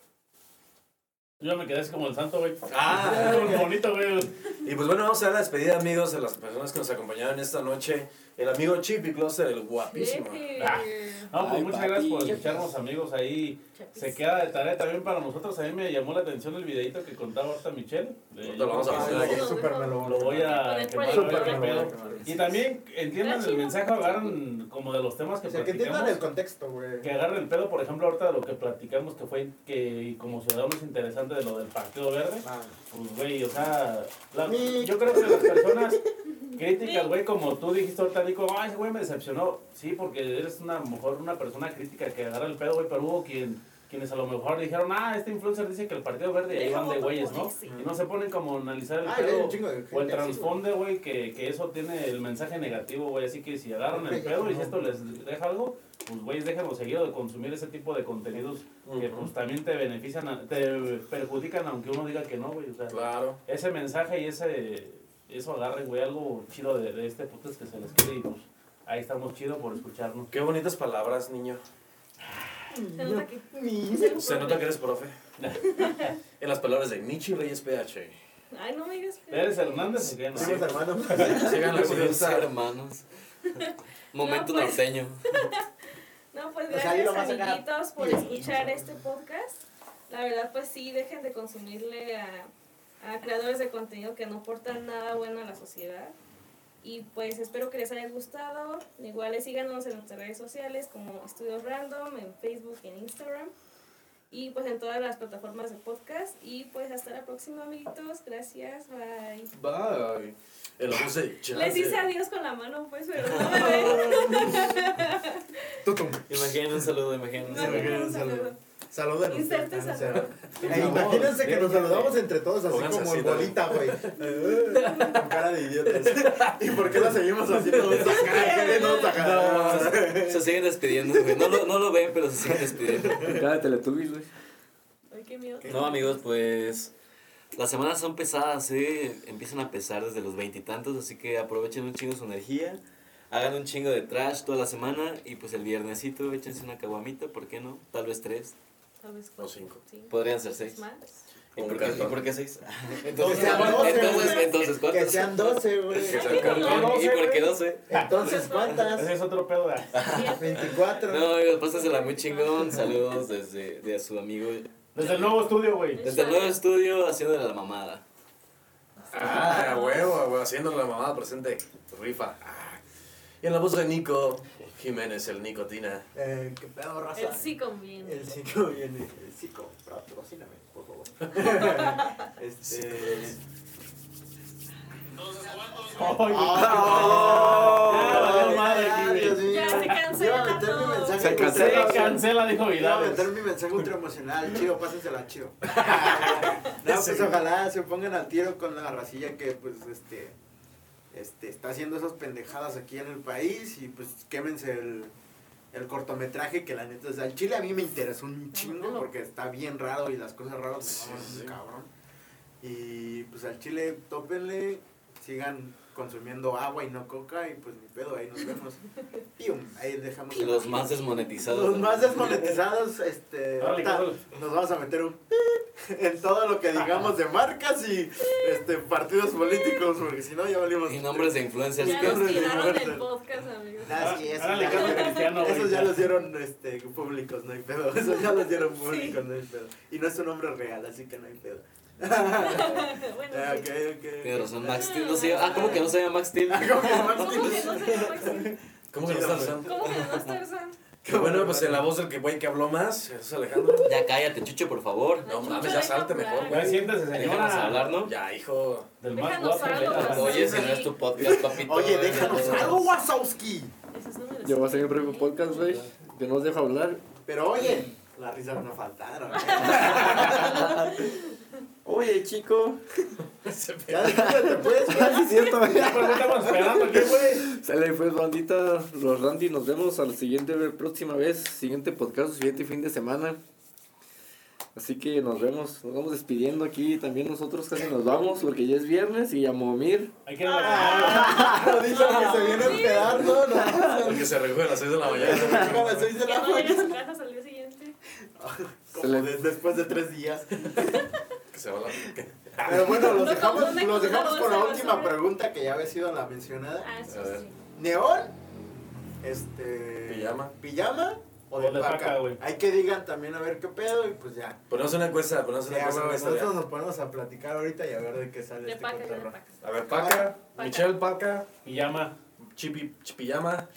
Yo me quedé así como el santo, güey. Ah. Como bonito, güey. Y pues bueno, vamos a dar la despedida, amigos, a las personas que nos acompañaron esta noche. El amigo Chippy Cluster, el guapísimo. Jeje. Ah. No, pues Ay, muchas papi. gracias por escucharnos, amigos. Ahí se queda de tarea también para nosotros. A mí me llamó la atención el videito que contaba ahorita Michelle. Eh, Ahorita lo vamos a yo- poner aquí. Súper melón. Lo voy Con a el quemar, a proyecto, ver qué ¿no? pedo. Y también entiendan Está el chido. mensaje, agarran como de los temas que O sea, que entiendan el platicamos. contexto, güey. Que agarren el pedo, por ejemplo, ahorita de lo que platicamos que fue que como ciudadanos interesante de lo del Partido Verde. Ah, Pues, güey, o sea, la- yo creo que las personas críticas, güey, como tú dijiste ahorita, Nico, ay, ese güey me decepcionó. Sí, porque eres una, a lo mejor una persona crítica que agarra el pedo, güey, pero hubo quien, quienes a lo mejor dijeron, ah, este influencer dice que el Partido Verde y ahí van de güeyes, ¿no? Y no se ponen como a analizar el Ah, hay un pedo chingo de o el gente así, trasfondo, güey, que, que eso tiene el mensaje negativo, güey. Así que si agarran el pedo y si esto les deja algo, pues, güeyes, déjenlo seguido de consumir ese tipo de contenidos que pues también te benefician, a- te perjudican aunque uno diga que no, güey. O sea, Claro. ese mensaje y ese, eso agarren, güey, algo chido de, de este podcast que se les quede y pues ahí estamos chido por escucharnos. Qué bonitas palabras, niño. Se nota que- Se nota que eres profe. en las palabras de Michi Reyes PH. Ay, no me digas. que- ¿Eres Hernández? o qué? No, Primos hermanos. Sigan la Los cuenta. hermanos. Momento No, pues. norteño. No, pues O sea, ahí gracias lo vas a sacar. amiguitos por escuchar este podcast. La verdad, pues sí, dejen de consumirle a, a creadores de contenido que no aportan nada bueno a la sociedad. Y pues espero que les haya gustado. Igual síganos en nuestras redes sociales como Estudios Random, en Facebook y en Instagram. Y pues en todas las plataformas de podcast. Y pues hasta la próxima, amiguitos. Gracias. Bye. Bye. El puse Les chance. hice adiós con la mano, pues, pero no me ven. Imaginen un saludo, imaginen un No, no, saludo. no, un saludo. Saludos. Inserte saludo. E imagínense que nos saludamos entre todos, así Pónganse como así, el ¿no? bolita, güey. Con cara de idiotas. ¿Y por qué la seguimos así? No vamos a sacar, ¿qué no vamos a sacar? Se siguen despidiendo, güey. No lo, no lo ven, pero se siguen despidiendo. Cada de Teletubbies, güey. Ay, qué miedo. No, amigos, pues. Las semanas son pesadas, ¿eh? Empiezan a pesar desde los veintitantos, así que aprovechen un chingo su energía. Hagan un chingo de trash toda la semana y pues el viernesito échense una caguamita, ¿por qué no? Tal vez tres, ¿Sabes O cuál? cinco. Sí. podrían ser seis. Más. ¿Y Un por, qué, y cartón. por qué seis? Que sean doce, entonces, güey. entonces, Que ¿cuántos? sean 12, güey. Que se ¿Y acabe. por- ¿Y por qué doce? Entonces, Ese ¿cuántas? es otro pedo. ah. Siete. 24. No, amigos, pásensela muy chingón. Saludos desde de su amigo. Desde el nuevo estudio, güey. Desde el nuevo estudio haciendo la mamada. Ah, a huevo, a huevo, haciéndole la mamada presente. Rifa. Ah. Y en la voz de Nico Jiménez, el Nicotina. Eh, qué pedo, El raza. sí conviene. El psico viene. El psico, patrocíname, por favor. este. Ay, ¡Oh! valió madre aquí, güey. Dios mío. Ya se cancela Iba a meter mi todo. mensaje Se ultra- Se cancela. cancela, dijo Iba a Vidal. meter mi mensaje ultra emocional. Chido, pásensela chido. no, pues Sí. ojalá se pongan al tiro con la racilla que, pues, este. Este, está haciendo esas pendejadas aquí en el país y pues quémense el, el cortometraje que la neta, o sea, el chile a mí me interesó un chingo porque está bien raro y las cosas raras Sí, me maman sí, sí. cabrón. Y pues al chile, tópenle, sigan consumiendo agua y no coca y pues ni pedo, ahí nos vemos. Pium, ahí dejamos el- Los más desmonetizados. los más desmonetizados, este, Órale, ahorita córrele. nos vamos a meter un pip en todo lo que digamos de marcas y este partidos políticos, porque si no ya valimos. Y nombres de influencers. Ya que- nos tiraron del podcast, amigos. Ah, sí, eso Ahora le ya- cambia a Cristiano, güey. Esos ya los dieron este, públicos, no hay pedo. Esos ya los dieron públicos, no hay pedo. Y no es un nombre real, así que no hay pedo. Bueno, Ah, sí. ok, ok. Tiene razón, Max Steel. No sé, ah, ¿cómo que no se llama Max Steel? ¿Cómo que no, ¿Cómo que no se llama Maxi? ¿Cómo se lo estás usando? ¿Cómo que no es Tarzán? Bueno, pues en la voz del que güey que habló más, Jesús Alejandro. Ya cállate, Chucho, por favor. No Ay, mames, Chucho, ya deja salte hablar. mejor, Ya güey. siéntese, Déjanos señora. hablar, ¿no? Ya, hijo. Del más Déjanos guapo. algo, de la- Max. Oye, si no es tu podcast, papito. Oye, eh, déjanos no. algo, Wasowski. Ese es número Yo voy a siete. hacer mi propio podcast, güey. Yo no os dejo hablar. Pero oye, las risas no faltaron. ¿eh? Oye, chico. Ya déjate, pues. Ah, Sí, es cierto, güey. Pero no estamos Pues, esperando aquí, güey. Sale pues bandita, los Randy, nos vemos a la siguiente próxima vez, siguiente podcast, siguiente fin de semana. Así que nos vemos, nos vamos despidiendo aquí, también nosotros casi nos vamos porque ya es viernes y a momir. Hay que ir a la Lo dijo que se viene a hospedar, ¿no? No, Porque se recoge a las 6 de la se mañana. viene a las seis de Que la no vayan a mañana. su casa al día siguiente. Como de- después de tres días. Que se va la. que- Pero bueno, los No, dejamos, no, no, los dejamos no, con la no, última no. pregunta que ya había sido la mencionada. Ah, sí, A ver. sí. ¿Neón? Este. Pijama. ¿Pijama? O de, paca, güey. Hay que digan también a ver qué pedo y pues ya. Ponemos una encuesta, ponemos una Ya, encuesta. güey, una nosotros historia. nos ponemos a platicar ahorita y a ver de qué sale De este paca, de cotorreo. paca. A ver, Paca, Paca. Michelle Paca, pijama. Chipi, Chipiyama,